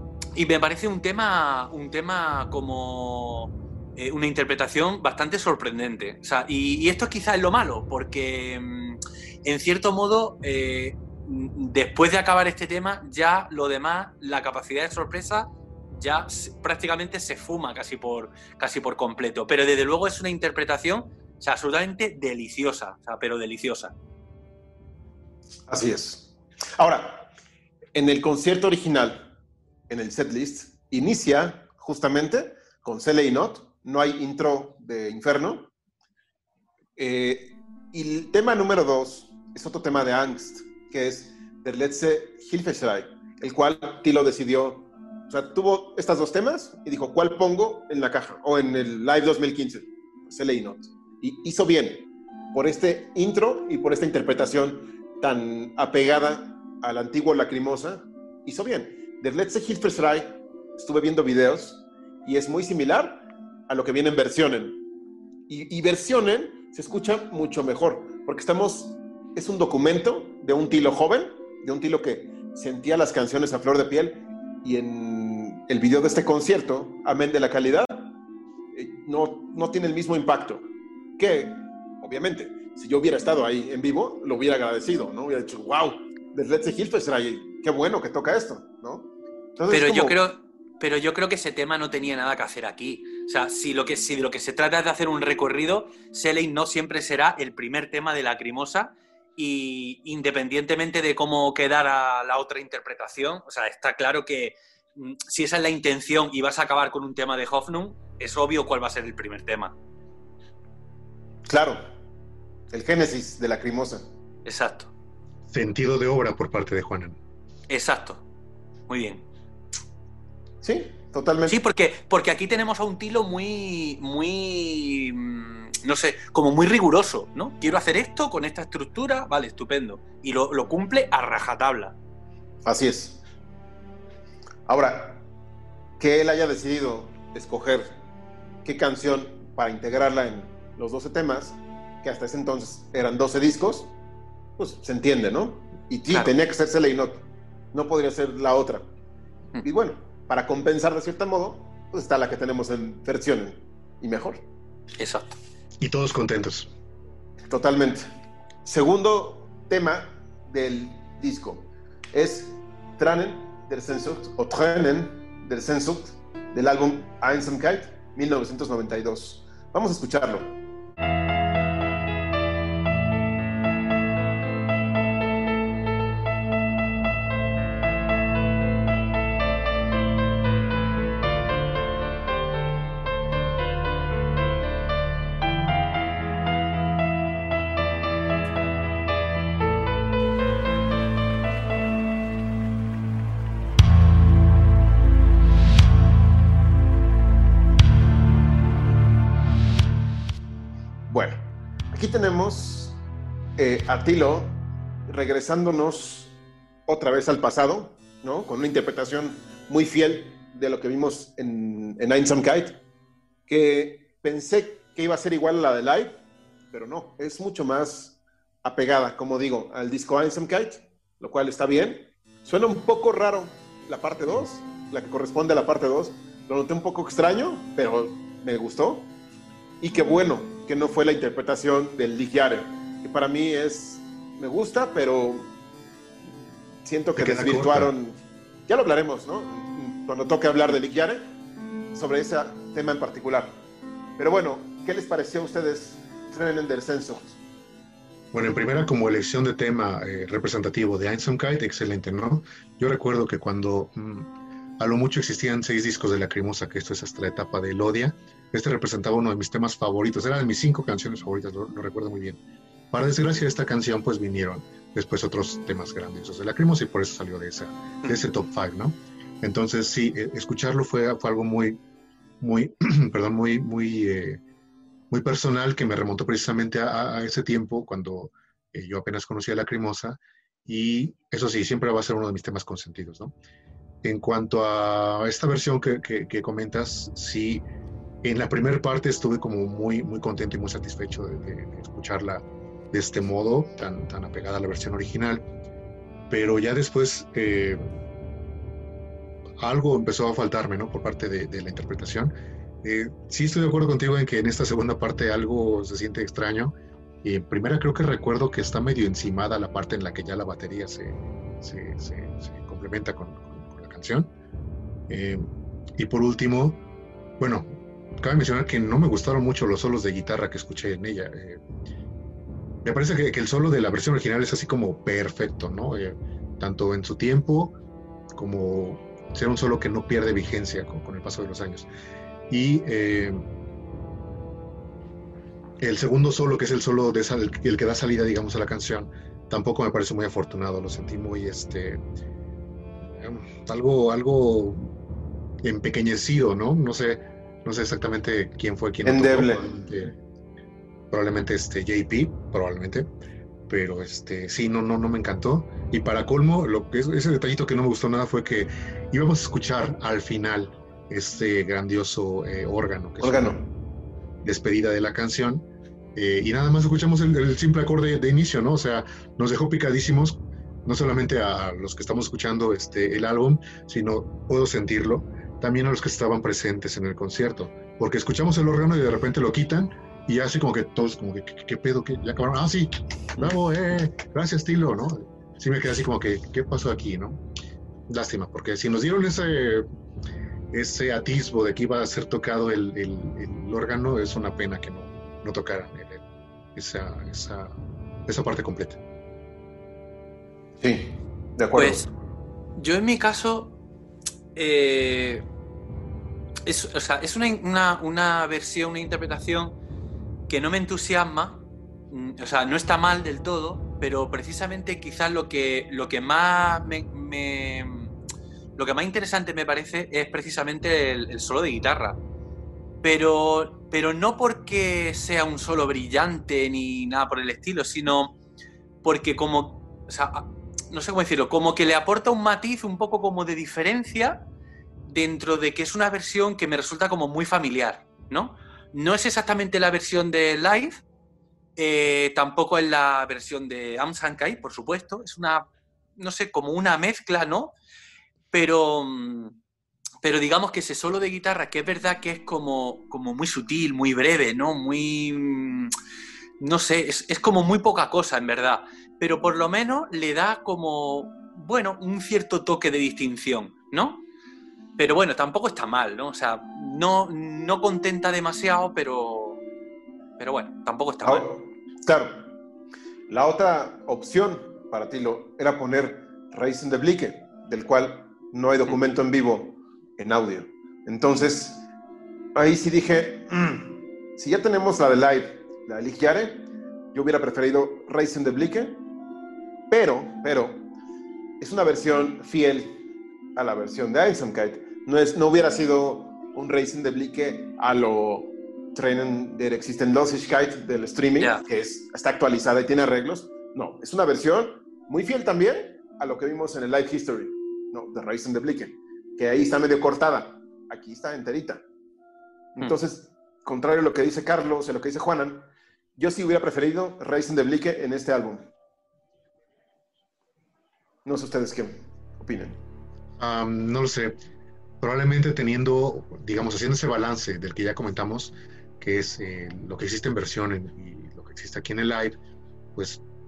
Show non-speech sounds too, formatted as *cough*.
me parece un tema, un tema como eh, una interpretación bastante sorprendente. y, esto quizás es lo malo, porque mm, en cierto modo, eh, después de acabar este tema, ya lo demás, la capacidad de sorpresa, ya prácticamente se fuma casi por, casi por completo. Pero desde luego es una interpretación absolutamente deliciosa, pero deliciosa. Así es. Ahora, en el concierto original, en el setlist, inicia justamente con Cele y Not, no hay intro de Inferno. Eh, y el tema número dos es otro tema de Angst, que es Der letzte Hilfeschrei, el cual Tilo decidió, o sea, tuvo estos dos temas y dijo, ¿cuál pongo en la caja? O en el Live 2015, se leí not. Hizo bien por este intro y por esta interpretación tan apegada al antiguo Lacrimosa, hizo bien. Der letzte Hilfeschrei, estuve viendo videos y es muy similar a lo que viene en Versionen. Y, y Versionen se escucha mucho mejor, porque estamos, es un documento de un tilo joven, de un tilo que sentía las canciones a flor de piel, y en el video de este concierto, amén de la calidad, eh, no, no tiene el mismo impacto que, obviamente, si yo hubiera estado ahí en vivo, lo hubiera agradecido, ¿no? Hubiera dicho, wow, desde Let's ahí, qué bueno que toca esto, ¿no? Pero yo creo, pero yo creo que ese tema no tenía nada que hacer aquí. O sea, si, lo que, si de lo que se trata es de hacer un recorrido, Selling no siempre será el primer tema de Lacrimosa y independientemente de cómo quedara la otra interpretación, o sea, está claro que mm, si esa es la intención y vas a acabar con un tema de Hoffnung, es obvio cuál va a ser el primer tema. Claro, el génesis de Lacrimosa. Exacto. Sentido de obra por parte de Juanan. Exacto. Muy bien. Sí, totalmente. Sí, porque, porque aquí tenemos a un Tilo muy, muy, mm, no sé, como muy riguroso, ¿no? Quiero hacer esto con esta estructura, vale, estupendo. Y lo, cumple a rajatabla. Así es. Ahora, que él haya decidido escoger qué canción para integrarla en los 12 temas, que hasta ese entonces eran 12 discos, pues se entiende, ¿no? Y sí, tenía que ser y no, no podría ser la otra. Mm. Y bueno, para compensar de cierto modo, pues está la que tenemos en versión y mejor. Exacto. Y todos contentos. Totalmente. Segundo tema del disco es Tranen der Sehnsucht o Tränen der Sehnsucht del álbum Einsamkeit 1992. Vamos a escucharlo. Eh, a Tilo regresándonos otra vez al pasado, ¿no? Con una interpretación muy fiel de lo que vimos en, en Einsamkeit, que pensé que iba a ser igual a la de Live, pero no, es mucho más apegada, como digo, al disco Einsamkeit, lo cual está bien. Suena un poco raro la parte 2, la que corresponde a la parte 2. Lo noté un poco extraño, pero me gustó. Y qué bueno que no fue la interpretación del Ligiare, que para mí es, me gusta, pero siento que desvirtuaron. Ya lo hablaremos, ¿no? Cuando toque hablar de Ligiare, sobre ese tema en particular. Pero bueno, ¿qué les pareció a ustedes Tränen del Censo? Bueno, en primera, como elección de tema eh, representativo de Einsamkeit, excelente, ¿no? Yo recuerdo que cuando mm, a lo mucho existían seis discos de Lacrimosa, que esto es hasta la etapa de Elodia, este representaba uno de mis temas favoritos, era de mis cinco canciones favoritas, lo, recuerdo muy bien. Para desgracia de esta canción, pues vinieron después otros temas grandiosos de Lacrimosa y por eso salió de, esa, de ese top five, ¿no? Entonces, sí, eh, escucharlo fue, fue algo muy, muy, *clears throat* perdón, muy, muy, eh, muy personal que me remontó precisamente a, ese tiempo cuando eh, yo apenas conocía a Lacrimosa y eso sí, siempre va a ser uno de mis temas consentidos, ¿no? En cuanto a esta versión que, que, que comentas, sí, en la primera parte estuve como muy, muy contento y muy satisfecho de, escucharla de este modo, tan, tan apegada a la versión original. Pero ya después eh, algo empezó a faltarme, ¿no? Por parte de, la interpretación. Eh, sí estoy de acuerdo contigo en que en esta segunda parte algo se siente extraño. Y en primera creo que recuerdo que está medio encimada la parte en la que ya la batería se, se, se, complementa con, la canción. Eh, y por último, bueno, cabe mencionar que no me gustaron mucho los solos de guitarra que escuché en ella. Eh, me parece que, el solo de la versión original es así como perfecto, ¿no? Eh, tanto en su tiempo como ser un solo que no pierde vigencia con, el paso de los años. Y eh, el segundo solo, que es el solo de el, que da salida, digamos, a la canción, tampoco me parece muy afortunado. Lo sentí muy, este, algo, algo empequeñecido, ¿no? No sé no sé exactamente quién fue quien. Endeble. Probablemente este JP, probablemente. Pero este, sí, no, no, no me encantó. Y para colmo, lo que ese detallito que no me gustó nada fue que íbamos a escuchar al final este grandioso eh, órgano. Que órgano. despedida de la canción. Eh, y nada más escuchamos el, simple acorde de inicio, ¿no? O sea, nos dejó picadísimos, no solamente a los que estamos escuchando este, el álbum, sino puedo sentirlo, también a los que estaban presentes en el concierto, porque escuchamos el órgano y de repente lo quitan y así como que todos como que, ¿qué, pedo? ¿Qué? Ya acabaron, ah, sí, bravo, eh, gracias, Tilo, ¿no? Sí me quedé así como que, ¿qué pasó aquí, no? Lástima, porque si nos dieron ese, ese atisbo de que iba a ser tocado el, el, órgano, es una pena que no, no tocaran esa, esa, esa parte completa. Sí, de acuerdo. Pues yo en mi caso eh, es, o sea, es una, una, versión, una interpretación que no me entusiasma, mm, o sea, no está mal del todo, pero precisamente quizás lo que, lo que más me, lo que más interesante me parece es precisamente el, solo de guitarra. Pero, pero no porque sea un solo brillante ni nada por el estilo, sino porque como, o sea, no sé cómo decirlo, como que le aporta un matiz un poco como de diferencia dentro de que es una versión que me resulta como muy familiar, ¿no? No es exactamente la versión de Live, eh, tampoco es la versión de Amsankai, por supuesto, es una, no sé, como una mezcla, ¿no? Pero, pero digamos que ese solo de guitarra, que es verdad que es como, como muy sutil, muy breve, ¿no? Muy... mm, No sé, es como muy poca cosa, en verdad. Pero por lo menos le da como, bueno, un cierto toque de distinción, ¿no? Pero bueno, tampoco está mal, ¿no? O sea, no, no contenta demasiado, pero... Pero bueno, tampoco está mal. Ahora, claro, la otra opción para Tilo era poner Racing de Blicke, del cual no hay documento en vivo en audio. Entonces, ahí sí dije, "Mm, si ya tenemos la de Live, la de Ligiare, yo hubiera preferido Racing de Blicke, pero, pero, es una versión fiel a la versión de Eisenkite. No, es, no hubiera sido un Racing de Blicke a lo Trainen der Existen Losigkeit del streaming, que es, está actualizada y tiene arreglos. No, es una versión muy fiel también a lo que vimos en el Live History, no, de Racing de Blicke, que ahí está medio cortada, aquí está enterita. Entonces, contrario a lo que dice Carlos y a lo que dice Juanan, yo sí hubiera preferido Racing de Blicke en este álbum. No sé ustedes qué opinan. No lo sé. Probablemente teniendo, digamos, haciendo ese balance del que ya comentamos, que es eh, lo que existe en versión en- y lo que existe aquí en el live, pues